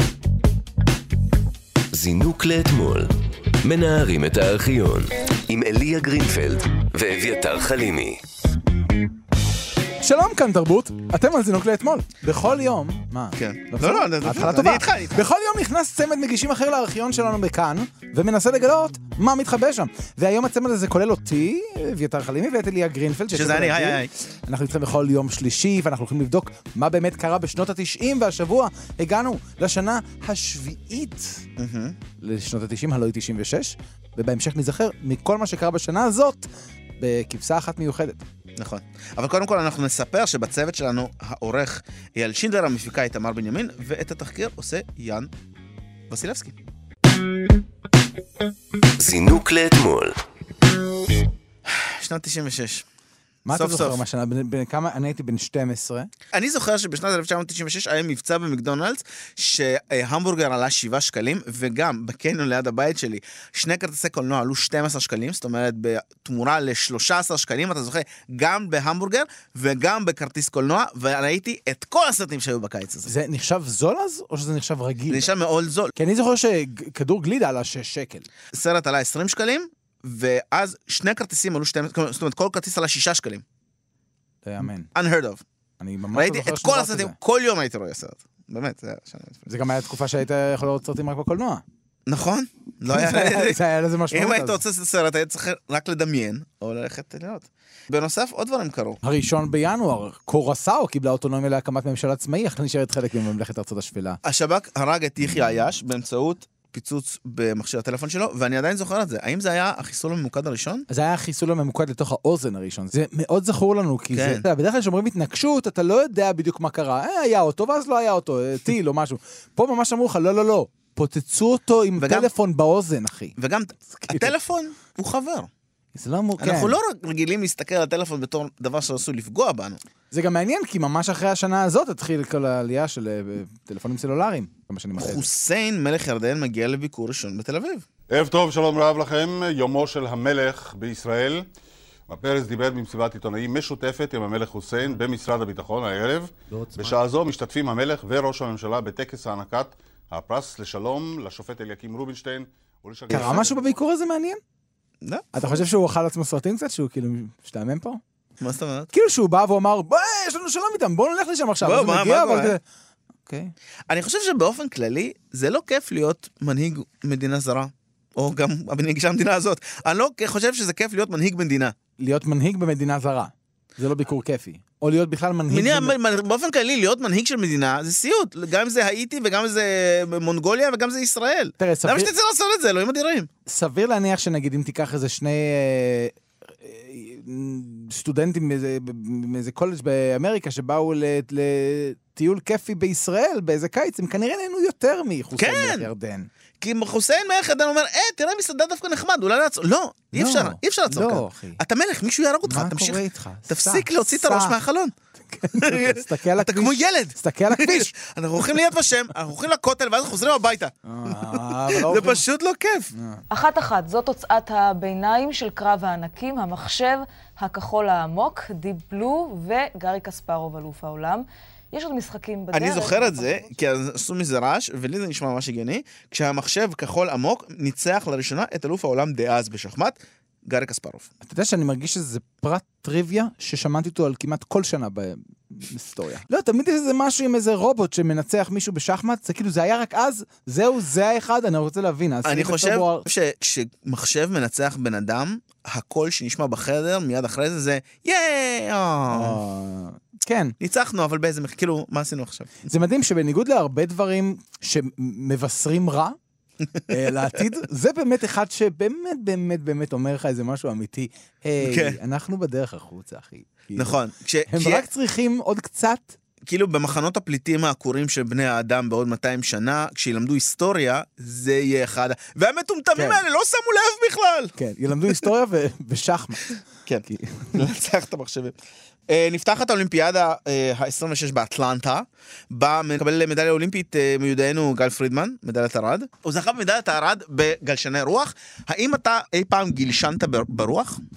זינוק לאתמול. מנערים את הארכיון. עם אליה גרינפלד ואביתר חלימי. שלום כאן תרבות, אתם על זינוק לאתמול. בכל יום, מה? כן. בסדר? לא, לא, לא, התחלה אני טובה. איתך, אני איתך. בכל יום נכנס צמד מגישים אחר לארכיון שלנו בכאן, ומנסה לגלות מה מתחבא שם. והיום הצמד הזה כולל אותי, אביתר חלימי, ואת אליה גרינפלד. שזה אני, היי, כרגיל, היי, היי. אנחנו איתכם בכל יום שלישי, ואנחנו הולכים לבדוק מה באמת קרה בשנות ה-90, והשבוע הגענו לשנה השביעית לשנות ה-90, הלוא היא 96, ובהמשך ניזכר מכל מה שקרה בשנה הזאת, בכבשה אחת מיוחדת. נכון. אבל קודם כל אנחנו נספר שבצוות שלנו העורך אייל שינדלר, המפיקה איתמר בנימין, ואת התחקיר עושה יאן וסילבסקי. זינוק לאתמול. שנת 96. מה אתה סוף זוכר סוף. מהשנה? בן- בן כמה? אני הייתי בן 12. אני זוכר שבשנת 1996 היה מבצע במקדונלדס שהמבורגר עלה 7 שקלים, וגם בקניון ליד הבית שלי שני כרטיסי קולנוע עלו 12 שקלים, זאת אומרת בתמורה ל-13 שקלים אתה זוכה גם בהמבורגר וגם בכרטיס קולנוע, וראיתי את כל הסרטים שהיו בקיץ הזה. זה נחשב זול אז, או שזה נחשב רגיל? זה נשמע מאוד זול. כי אני זוכר שכדור גלידה עלה 6 שקל. סרט עלה 20 שקלים, ואז שני כרטיסים עלו 12, כלומר, זאת אומרת, כל כרטיס עלה 6 שקלים. לא יאמן. unheard of. אני ממש לא ראיתי זוכר את שדבר כל הסרטים, כזה. כל יום הייתי רואה סרט. באמת, זה היה שנה לפני. זה גם היה תקופה שהיית יכול לראות סרטים רק בקולנוע. נכון? לא היה... זה היה- זה היה לזה משמעות. אם היית אז. רוצה לעשות סרט, היית צריך רק לדמיין, או ללכת לראות. בנוסף, עוד דברים קרו. הראשון בינואר, קורסאו קיבלה אוטונומיה להקמת ממשל עצמאי, אך נשארת חלק מממלכת ארצות השפלה. השב"כ הרג את יחיא עייש באמצעות פיצוץ במכשיר הטלפון שלו, ואני עדיין זוכר את זה. האם זה היה החיסול הממוקד הראשון? זה היה החיסול הממוקד לתוך האוזן הראשון. זה מאוד זכור לנו, כי זה... כן. אתה יודע, בדרך כלל כשאומרים התנגשות, אתה לא יודע בדיוק מה קרה. אה, היה אותו, ואז לא היה אותו, אה, טיל או משהו. פה ממש אמרו לך, לא, לא, לא. פוצצו אותו עם וגם- טלפון באוזן, אחי. וגם הטלפון הוא חבר. זה לא אמור, כן. אנחנו לא רגילים להסתכל על הטלפון בתור דבר שעשוי לפגוע בנו. זה גם מעניין, כי ממש אחרי השנה הזאת התחיל כל העלייה של אה, טלפונים סלולריים. כמה שנים אחרי. זה. חוסיין, מלך ירדן, מגיע לביקור ראשון בתל אביב. ערב טוב, שלום רב לכם, יומו של המלך בישראל. מר פרס דיבר במסיבת עיתונאים משותפת עם המלך חוסיין במשרד הביטחון הערב. בשעה זו משתתפים המלך וראש הממשלה בטקס הענקת הפרס לשלום לשופט אליקים רובינשטיין ולשגריר... קרה משהו בביקור הזה מעניין? לא, אתה חושב שהוא אכל לעצמו סרטים קצת, שהוא כאילו משתעמם פה? מה זאת אומרת? כאילו שהוא בא ואמר, "בוא, יש לנו שלום איתם, בואו נלך לשם עכשיו. בוא, אז הוא מה- מגיע, מה אבל קורה? כזה, אוקיי. אני חושב שבאופן כללי, זה לא כיף להיות מנהיג מדינה זרה, או גם המנהיג של המדינה הזאת. אני לא חושב שזה כיף להיות מנהיג מדינה. להיות מנהיג במדינה זרה. זה לא ביקור כיפי. או להיות בכלל מנהיג... מדינה- במ- מ- באופן כללי, להיות מנהיג של מדינה זה סיוט. גם זה האיטי, וגם זה מונגוליה, וגם זה ישראל. תראה, למה סביר- שאתה צריך לעשות את זה, אלוהים אדירים? סביר להניח שנגיד אם תיקח איזה שני אה, אה, סטודנטים מאיזה- מאיזה קולג' באמריקה שבאו ל- לטיול כיפי בישראל באיזה קיץ, הם כנראה נהנו יותר מחוסר כן. מלך ירדן. כי חוסיין מלך ירדן אומר, אה, תראה, מסעדה דווקא נחמד, אולי נעצור. לא, אי לא, אפשר, אי אפשר לעצור לא, כאן. אחי. אתה מלך, מישהו יהרוג אותך, מה תמשיך. קורה איתך? תפסיק סע, להוציא את סע. הראש מהחלון. תסתכל על אתה הכביש. כמו ילד. תסתכל על הכביש. אנחנו הולכים ליד ושם, אנחנו הולכים לכותל, ואז חוזרים הביתה. אה, אבל לא זה הולכים- פשוט לא כיף. אה. אחת אחת, זו תוצאת הביניים של קרב הענקים, המחשב הכחול העמוק, דיפ בלו וגארי קספרוב, אלוף העולם. יש עוד משחקים בדרך. אני זוכר את זה, כי אז עשו מזה רעש, ולי זה נשמע ממש הגיוני, כשהמחשב כחול עמוק ניצח לראשונה את אלוף העולם דאז בשחמט, גארי קספרוף. אתה יודע שאני מרגיש שזה פרט טריוויה ששמעתי אותו על כמעט כל שנה בהיסטוריה. לא, תמיד יש איזה משהו עם איזה רובוט שמנצח מישהו בשחמט, זה כאילו, זה היה רק אז, זהו, זה האחד, אני רוצה להבין. העשירי אני חושב בפברואר- שכשמחשב מנצח בן אדם, הקול שנשמע בחדר מיד אחרי זה זה, יאיי, אה, אה, כן, ניצחנו, אבל באיזה מחיר, כאילו, מה עשינו עכשיו? זה מדהים שבניגוד להרבה דברים שמבשרים רע, אה, לעתיד, זה באמת אחד שבאמת באמת באמת אומר לך איזה משהו אמיתי. כן. היי, אנחנו בדרך החוצה, אחי. כאילו, נכון, כש- הם כי- רק צריכים עוד קצת כאילו במחנות הפליטים העקורים של בני האדם בעוד 200 שנה, כשילמדו היסטוריה, זה יהיה אחד. ה- והמטומטמים כן. האלה לא שמו לב בכלל! כן, ילמדו היסטוריה ו- ושחמט. כן, כי- לנצח את המחשבים. אה, נפתחת האולימפיאדה אה, ה-26 באטלנטה, בה מקבל מדליה אולימפית אה, מיודענו גל פרידמן, מדליית ארד. הוא זכה במדליית ארד בגלשני רוח. האם אתה אי פעם גלשנת בר- ברוח?